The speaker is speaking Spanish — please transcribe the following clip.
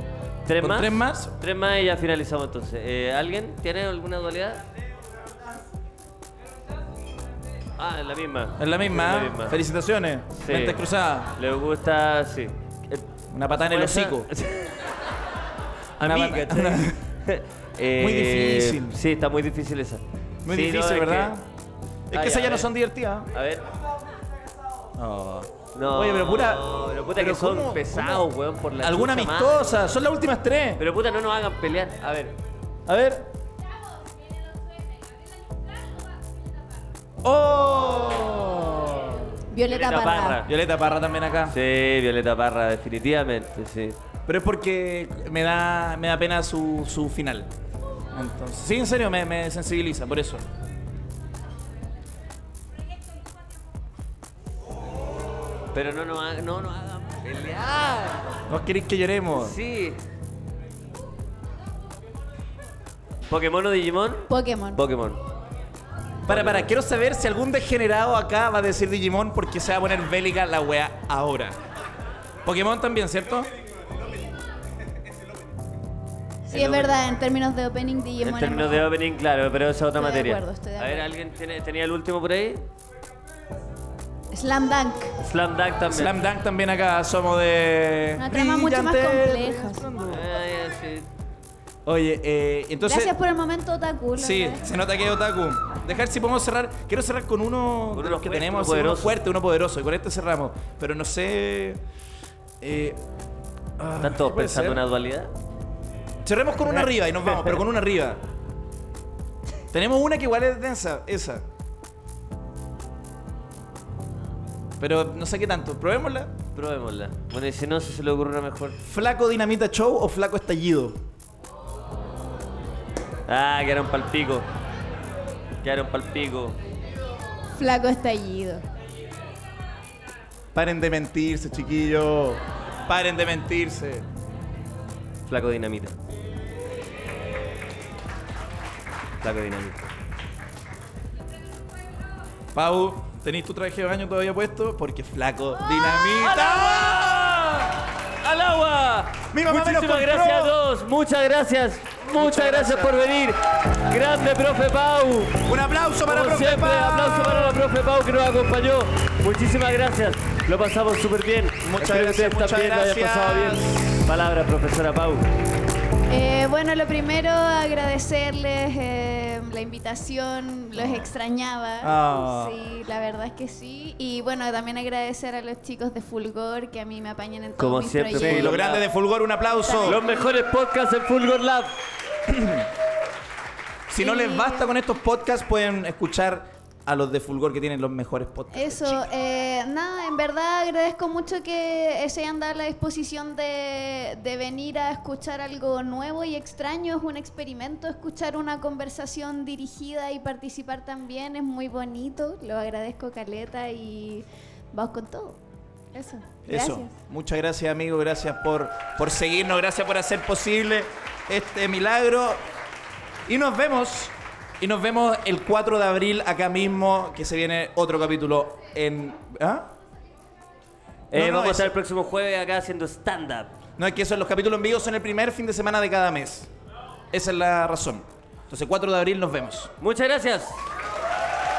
¿Tres ¿Con más? tres más? Tres más y ya finalizamos entonces. Eh, ¿Alguien tiene alguna dualidad? Ah, es la misma. Es la misma. Felicitaciones. Sí. Mentes cruzadas. Le gusta, sí. Eh, Una patada en el fuerza- hocico. A Una mí, pata- ¿cachai? una- Eh, Muy difícil. Sí, está muy difícil esa. Muy Sí, no, difícil, es ¿verdad? Es que Ay, esas a ya no ver. Oh, son divertidas. que- a ver. No. Oye, pero pura- Pero puta que pero son ¿cómo- pesados, weón, por la Alguna chucha madre. amistosa. Son las últimas tres. Pero puta, no nos hagan pelear. A ver. A ver. ¡Oh! Violeta, Violeta Parra. Parra. Violeta Parra también acá. Sí, Violeta Parra, definitivamente, sí. Pero es porque me da, me da pena su, su final. Entonces, sí, en serio, me, me sensibiliza, por eso. Pero no nos hagan, no, nos hagan pelear. ¿No queréis que lloremos? Sí. ¿Pokémon o Digimon? Pokémon. Pokémon. Para, para, quiero saber si algún degenerado acá va a decir Digimon porque se va a poner bélica la wea ahora. Pokémon también, ¿cierto? sí, es verdad, en términos de opening Digimon. En es términos mejor. de opening, claro, pero esa es otra Estoy de materia. acuerdo, estoy de A ver, acuerdo. ¿alguien tiene- tenía el último por ahí? Slam Dunk. Slam Dunk también. Slam Dunk también acá, somos de... Una trama mucho más Brillante. compleja. Ah, ya, sí. Oye, eh, entonces... Gracias por el momento, Otaku. la Sí, verdad. se nota que es otaku. Dejar si podemos cerrar. Quiero cerrar con uno Con de uno los que fuerte, uno tenemos, así, uno poderoso. fuerte, uno poderoso. Y con este cerramos. Pero no sé. eh, ah, ¿Están todos ¿qué puede pensando en ser? una dualidad? Cerremos con una arriba y nos vamos, pero con una arriba. Tenemos una que igual es densa, esa. Pero no sé qué tanto. Probémosla. Probémosla. Bueno, y si no, si se le ocurre una mejor. ¿Flaco Dinamita Show o Flaco Estallido? Ah, quedaron pal pico. Quedaron pal pico. Flaco estallido. Paren de mentirse, chiquillo. Paren de mentirse. Flaco dinamita. Flaco dinamita. Pau, tenéis tu traje de baño todavía puesto porque flaco, ¡Ah! dinamita. ¡Al agua! Mi mamá me lo Muchísimas compró. gracias a todos. Muchas gracias. Muchas, gracias, por venir. Grande, profe Pau. Un aplauso para Como profe siempre, Pau. aplauso para la profe Pau que nos acompañó. Muchísimas gracias. Lo pasamos súper bien. Muchas Espero que ustedes gracias, también muchas lo hayan pasado gracias. bien. Palabra, profesora Pau. Eh, bueno, lo primero, agradecerles eh, la invitación, los extrañaba. Ah. Sí, la verdad es que sí. Y bueno, también agradecer a los chicos de Fulgor que a mí me apañan en todos Como mis siempre, Sí, proyectos. lo grande de Fulgor, un aplauso. Los mejores podcasts en Fulgor Lab. Si no les basta con estos podcasts, pueden escuchar a los de Fulgor que tienen los mejores podcasts. Eso, eh, nada, en verdad agradezco mucho que se hayan dado la disposición de, de venir a escuchar algo nuevo y extraño. Es un experimento escuchar una conversación dirigida y participar también. Es muy bonito. Lo agradezco, Caleta, y vamos con todo. Eso. Gracias. Eso. Muchas gracias, amigo. Gracias por, por seguirnos. Gracias por hacer posible este milagro. Y nos vemos. Y nos vemos el 4 de abril acá mismo, que se viene otro capítulo en... ¿Ah? Eh, No, no, vamos a eso- estar el próximo jueves acá haciendo stand-up. No, es que eso, los capítulos en vivo son el primer fin de semana de cada mes. Esa es la razón. Entonces, 4 de abril nos vemos. Muchas gracias.